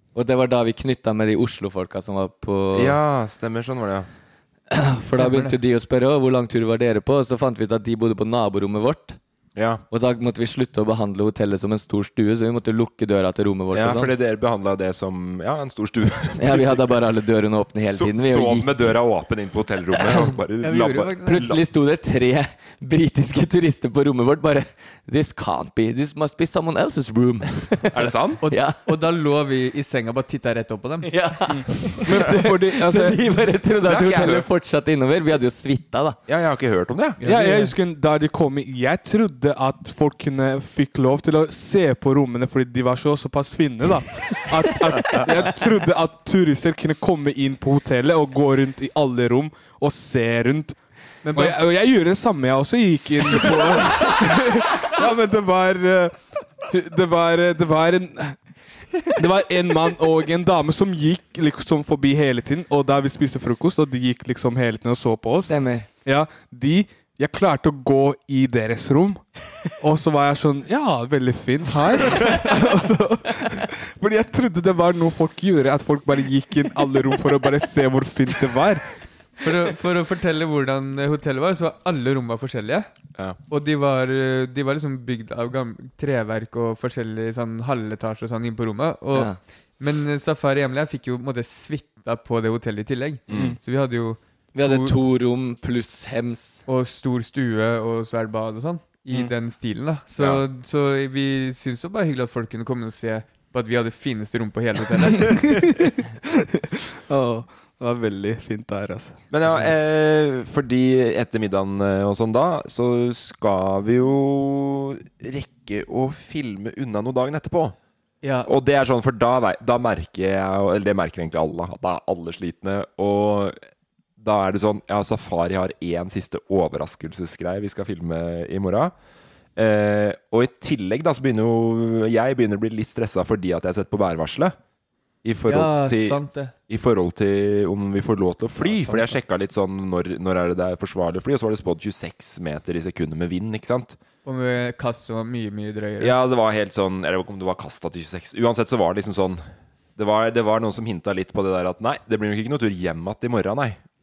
Og det var da vi knytta med de Oslo-folka som var på ja, stemmer. Sånn var det, ja. For Stemmer da det. begynte de å spørre «Å, hvor lang tur var dere på, og så fant vi ut at de bodde på naborommet vårt. Og da måtte vi slutte å behandle hotellet som en stor stue, så vi måtte lukke døra til rommet vårt. Ja, og sånn. fordi dere behandla det som ja, en stor stue. Ja, vi hadde bare alle dørene åpne hele So- tiden. Vi Sov med døra åpen inn på hotellrommet. Og bare Ja, vi gjorde labba- faktisk det. Plutselig sto det tre britiske turister på rommet vårt bare This can't be, this must be someone else's room. Er det sant? Og, Ja. og da lå vi i senga og bare titta rett opp på dem. Ja. Men fordi, altså- så de bare Det trodde har at ikke jeg hotellet hørt. fortsatte innover. Vi hadde jo suita, da. Ja, jeg har ikke hørt om det. Ja, jeg husker da de kom i- Jeg trodde at folk kunne, fikk lov til å se på rommene fordi de var så, såpass finne. da at, at Jeg trodde at turister kunne komme inn på hotellet og gå rundt i alle rom og se rundt. og, jeg, og jeg gjorde det samme, jeg også gikk inn på Ja, men det var eh, Det var, eh, det var en det var en mann og en dame som gikk liksom forbi hele tiden. Og da vi spiste frokost, og de gikk liksom hele tiden og så på oss. Stemmer. Ja, de Jeg klarte å gå i deres rom, og så var jeg sånn Ja, veldig fint her. og så, fordi jeg trodde det var noe folk gjorde, at folk bare gikk inn alle rom for å bare se hvor fint det var. For å, for å fortelle hvordan eh, hotellet var, så var alle rommene forskjellige. Ja. Og de var, eh, de var liksom bygd av gam- treverk og forskjellig sånn halvetasje og sånn inne på rommet. Og, Ja. Men eh, Safari Emily jeg fikk jo på en måte suita på det hotellet i tillegg. Mm. Så vi hadde jo Vi hadde to rom pluss hems. Og stor stue og svært bad og sånn. I Mm. den stilen, da. Så, Ja. så vi syntes jo bare hyggelig at folk kunne komme og se på at vi hadde fineste rom på hele hotellet. Åh, det var veldig fint der, altså. Men ja, eh, fordi etter middagen eh, og sånn da, så skal vi jo rekke å filme unna noe dagen etterpå. Ja. Og det er sånn, for da, vei- da merker jeg, eller det merker egentlig alle, at da er alle slitne. Og da er det sånn, ja, Safari har én siste overraskelsesgreie vi skal filme i morgen. Eh, og i tillegg da, så begynner jo jeg begynner å bli litt stressa fordi at jeg har sett på værvarselet. I forhold, Ja, til, sant det. I forhold til om vi får lov til å fly. fordi jeg sjekka litt sånn når, når er det det er forsvarlig å fly, og så var det spådd 26 meter i sekundet med vind. ikke sant? og med kast som var mye, mye drøyere. Ja, det var helt sånn Jeg vet ikke om det var kasta til 26. Uansett så var det liksom sånn Det var, det var noen som hinta litt på det der at nei, det blir nok ikke noe tur hjem igjen i morgen, nei.